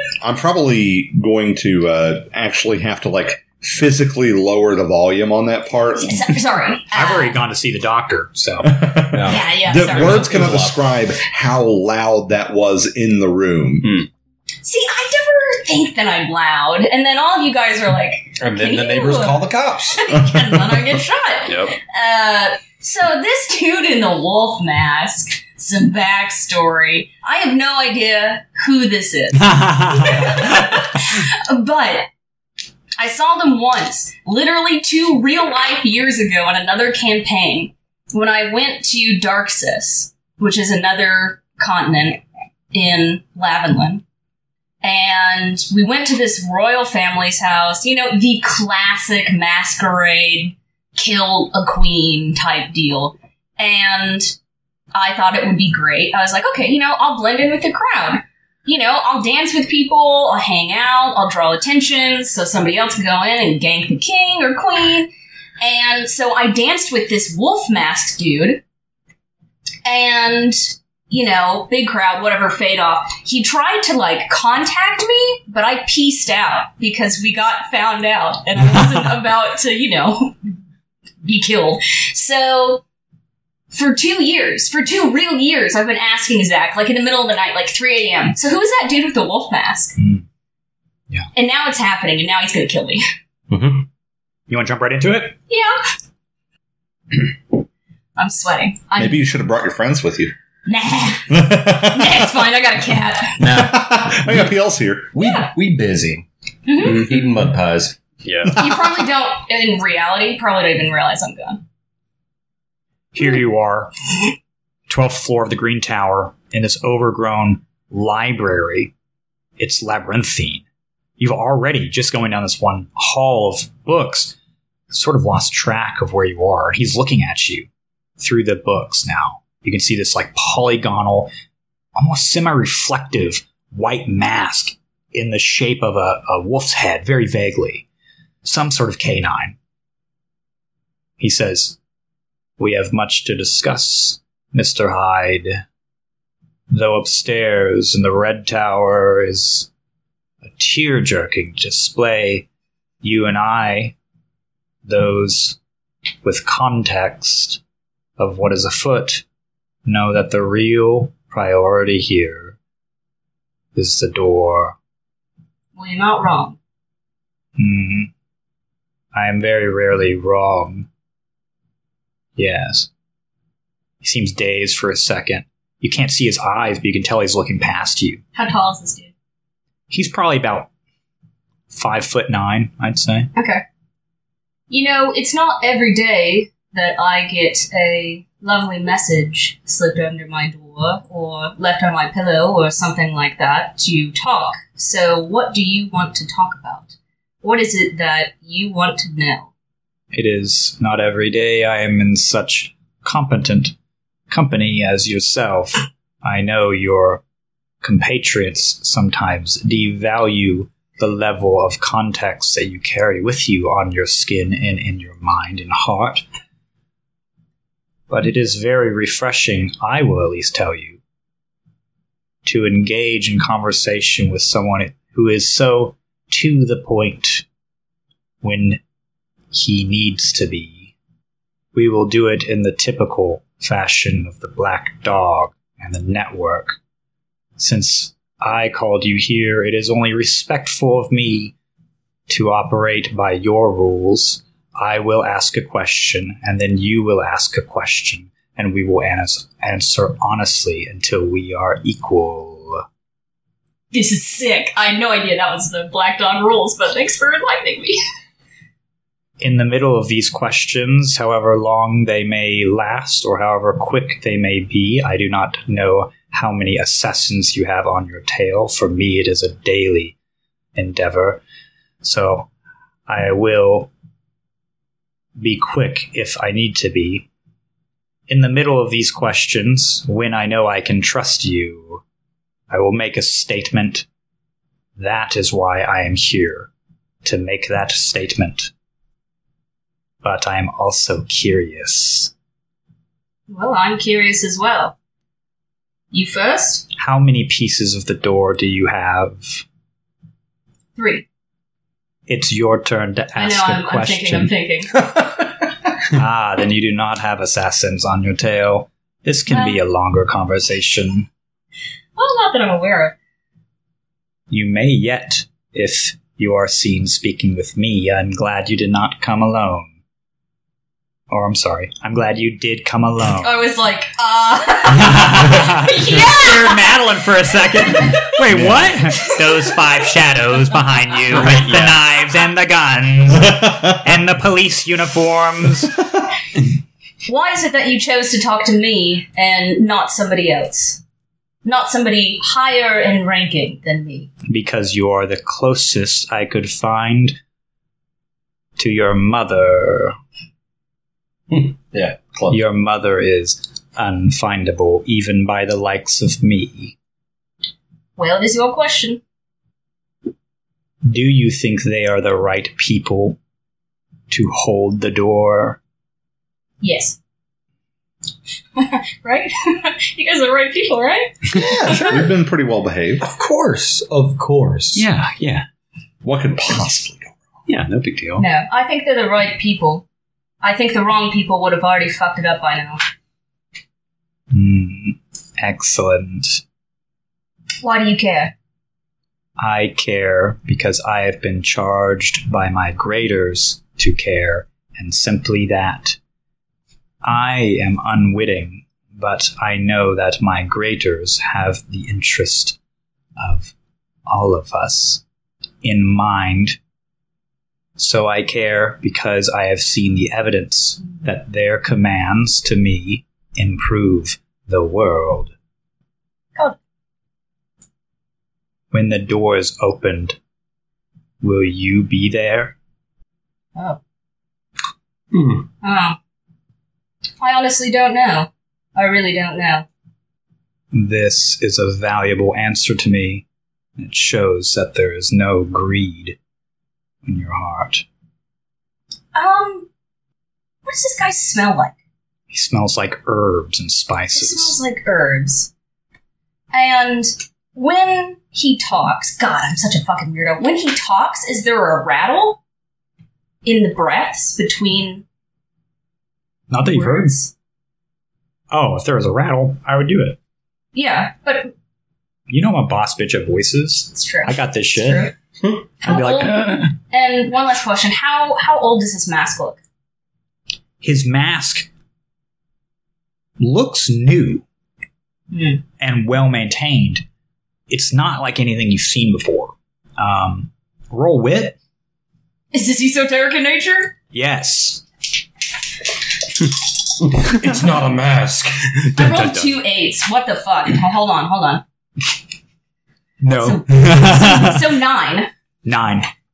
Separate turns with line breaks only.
I'm probably going to uh, actually have to like physically lower the volume on that part.
So- sorry.
I've
Uh,
already gone to see the doctor, so
Yeah, yeah.
the
sorry.
words cannot
Wow.
describe how loud that was in the room.
See, I never think that I'm loud, and then all you guys are like,
And then the
Ew.
neighbors call the cops.
and then I get shot.
Yep.
Uh, so this dude in the wolf mask, some backstory. I have no idea who this is, but I saw them once, literally two real life years ago in another campaign when I went to Darksis, which is another continent in Lavinland. And we went to this royal family's house, you know, the classic masquerade, kill a queen type deal. And I thought it would be great. I was like, okay, you know, I'll blend in with the crowd. You know, I'll dance with people, I'll hang out, I'll draw attention so somebody else can go in and gank the king or queen. And so I danced with this wolf mask dude. And you know, big crowd, whatever, fade off. He tried to like contact me, but I pieced out because we got found out and I wasn't about to, you know, be killed. So for two years, for two real years, I've been asking Zach, like in the middle of the night, like 3 a.m. So who is that dude with the wolf mask?
Hmm. Yeah.
And now it's happening and now he's gonna kill me.
you want to jump right into it?
yeah. I'm sweating. I'm,
Maybe you should have brought your friends with you.
Nah. nah, it's fine. I got a cat.
Now
I got PL's here.
we
Yeah.
we busy
hmm
eating mud pies.
Yeah.
you probably don't in reality probably don't even realize i'm gone
Here you are, twelfth floor of the Green Tower in this overgrown library. It's labyrinthine. You've already just going down this one hall of books, sort of lost track of where you are. And he's looking at you through the books now. You can see this like polygonal, almost semi-reflective white mask in the shape of a, a wolf's head, very vaguely. Some sort of canine. He says, we have much to discuss, Mr. Hyde. Though upstairs in the Red Tower is a tear jerking display, you and I, those with context of what is afoot, know that the real priority here is the door.
well you're not wrong
Hmm. I am very rarely wrong. Yes. He seems dazed for a second. You can't see his eyes, but you can tell he's looking past you.
how tall is this dude
He's probably about five foot nine, I'd say.
okay you know it's not every day that i get a lovely message slipped under my door or left on my pillow or something like that to talk so what do you want to talk about what is it that you want to know
It is not every day I am in such competent company as yourself. I know your compatriots sometimes devalue the level of context that you carry with you on your skin and in your mind and heart. But it is very refreshing, I will at least tell you, to engage in conversation with someone who is so to the point when he needs to be. We will do it in the typical fashion of the black dog and the network. Since I called you here, it is only respectful of me to operate by your rules. I will ask a question, and then you will ask a question, and we will ans- answer honestly until we are equal.
this is sick i had no idea that was the black dog rules but thanks for enlightening me
in the middle of these questions, however long they may last or however quick they may be, I do not know how many assassins you have on your tail. For me, it is a daily endeavor. So I will be quick if I need to be. In the middle of these questions, when I know I can trust you, I will make a statement. That is why I am here, to make that statement. but I am also curious.
Well, I'm curious as well. You first?
How many pieces of the door do you have?
Three.
It's your turn to
I
ask
know,
a
I'm, I'm thinking,
question.
I'm thinking.
ah, then you do not have assassins on your tail. This can be a longer conversation.
Well, not that I'm aware of.
You may yet, if you are seen speaking with me. I'm glad you did not come alone. Or I'm sorry, I'm glad you did come alone.
I was like, uh.
Just
Yeah!
stared at Madeline for a second. Wait, what? Those five shadows behind you with the knives and the guns and the police uniforms.
Why is it that you chose to talk to me and not somebody else? Not somebody higher in ranking than me.
because you are the closest I could find to your mother.
yeah, close.
Your mother is unfindable even by the likes of me.
Well, it is your question.
Do you think they are the right people to hold the door?
Yes. right? you guys are the right people, right?
Yeah, sure.
We've been pretty well behaved.
Of course, of course.
Yeah, yeah,
What could possibly go?
yeah. No big deal.
No, I think they're the right people. I think the wrong people would have already fucked it up by now.
Hmm, excellent.
Why do you care?
I care because I have been charged by my graders to care, and simply that. I am unwitting, but I know that my graders have the interest of all of us in mind. So I care because I have seen the evidence that their commands to me improve the world.
Oh.
When the door is opened, will you be there?
Oh.
Hmm.
Oh. I honestly don't know. I really don't know.
This is a valuable answer to me. It shows that there is no greed in your heart.
Um, what does this guy smell like?
He smells like herbs and
It smells
spices.
like herbs. And when he talks, God, I'm such a fucking weirdo. When he talks, is there a rattle in the breaths between
Not that you've heard.
words?
Oh, if there was a rattle, I would do it.
Yeah, but
You know my boss bitch of voices.
it's true.
I got this
It's
shit.
true.
I'd
How
be like,
old- and one last question: how how old does his mask look?
his mask looks new
Hmm.
and well maintained. It's not like anything you've seen before. Um, roll wit.
Is this esoteric in nature?
Yes.
It's not a mask.
I rolled two eights. What the fuck? Oh, hold on, hold on.
No.
So nine.
Nine.